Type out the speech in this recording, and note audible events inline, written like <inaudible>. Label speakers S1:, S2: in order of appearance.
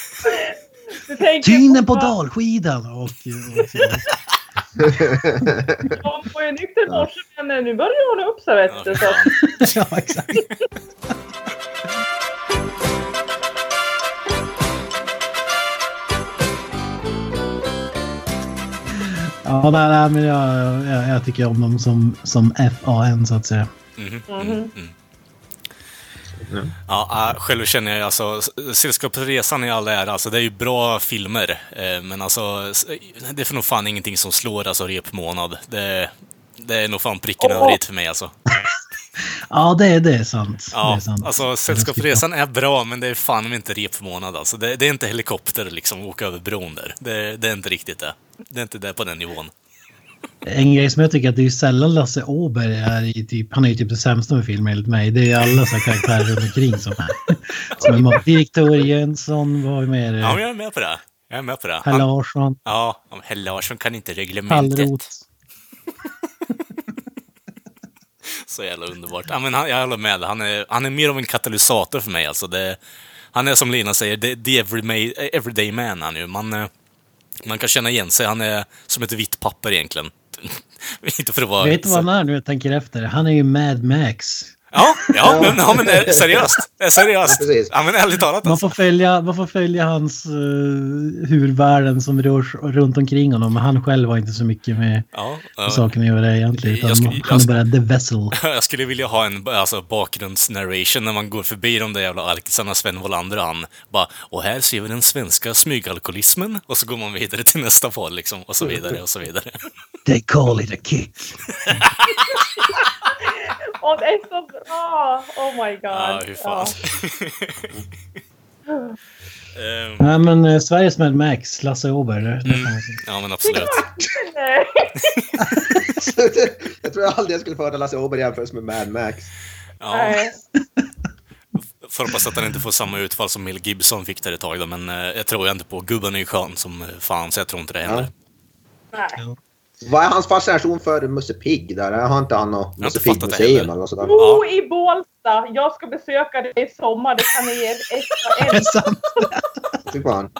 S1: Du tänker
S2: tyngden på dalskidan och... och så.
S1: De var ju nykter i morse men eh, nu börjar hon upp sig vet du.
S3: Ja, fan.
S1: Så.
S2: <laughs>
S1: <laughs>
S2: ja, exakt. Ja, nej, nej, men jag, jag, jag tycker om dem som, som FAN så att säga.
S3: Mhm, mhm, mhm. Ja, äh, själv känner jag ju alltså, Sällskapsresan i all ära, alltså det är ju bra filmer. eh, Men alltså, s- det är för nog fan ingenting som slår alltså repmånad. Det, det är nog fan pricken över dit för mig alltså.
S2: Ja, det, det är sant. det
S3: Ja,
S2: är sant.
S3: alltså Sällskapsresan är bra, men det är fan inte repmånad alltså. Det, det är inte helikopter liksom, att åka över bron där. Det, det är inte riktigt det. Det är inte det på den nivån.
S2: En grej som jag tycker att det är ju sällan Lasse Åberg är i typ, han är ju typ det sämsta med filmer enligt mig. Det är ju alla så här karaktärer runt omkring som är, som är mat. Direktör Jönsson, vad är med
S3: Ja, men
S2: det?
S3: jag är med på det. Jag är med på det.
S2: Per
S3: Han,
S2: Larsson,
S3: ja, om Herr Larsson kan inte reglementet.
S2: Pallroth.
S3: Så jävla underbart. Ja, men han, jag håller med. Han är, han är mer av en katalysator för mig. Alltså det, han är som Lina säger, the, the everyday, everyday man han ju. Man, eh, man kan känna igen sig. Han är som ett vitt papper egentligen. <laughs> Inte för att vara...
S2: Vet du vad han är nu jag tänker efter? Han är ju Mad Max.
S3: Ja, ja, men, ja, men eh, seriöst. Eh, Seriöst.
S4: Ja, precis.
S3: Ja, men ärligt talat
S2: Man
S3: alltså.
S2: får följa, man får följa hans eh, hur världen som rör sig runt omkring honom. Men han själv har inte så mycket med
S3: Ja,
S2: ja.
S3: ja.
S2: saken att göra egentligen. Utan
S3: Jag skulle-
S2: han
S3: jag
S2: är bara the vessel.
S3: Jag skulle vilja ha en alltså, bakgrundsnarration när man går förbi de där jävla alkisarna, Sven Wolander och han. Bara, och här ser vi den svenska smygalkoholismen. Och så går man vidare till nästa val liksom, och så
S2: Mm.
S3: vidare och så vidare.
S2: They call it a kick.
S1: Åh, det är så bra! Oh my god.
S3: Ja, hur fan. <laughs> Ehm,
S2: Nej men eh, Sveriges Mad Max, Lasse Åberg.
S3: Mm.
S2: det- det kan man säga. <laughs>
S3: ja, men absolut. <laughs>
S1: Nej.
S4: <laughs> jag tror aldrig jag skulle föra Lasse Åberg jämförs med Mad Max.
S3: Ja,
S1: Nej.
S3: får hoppas att han inte får samma utfall som Mel Gibson fick där ett tag då, men eh, jag tror ju inte på gubben är ju skön som eh, fan, så jag tror inte det händer.
S1: Nej.
S4: Vad är hans fascination för Musse Pigg? Där? Har inte han något
S3: har inte
S4: Musse
S3: fattat det
S4: Pigg-museum
S3: heller.
S4: eller något sådant?
S1: Bo i Bålsta. Jag ska besöka dig i sommar. Det kan ni ge extra
S2: Det är
S1: en.
S2: sant.
S4: Fy fan.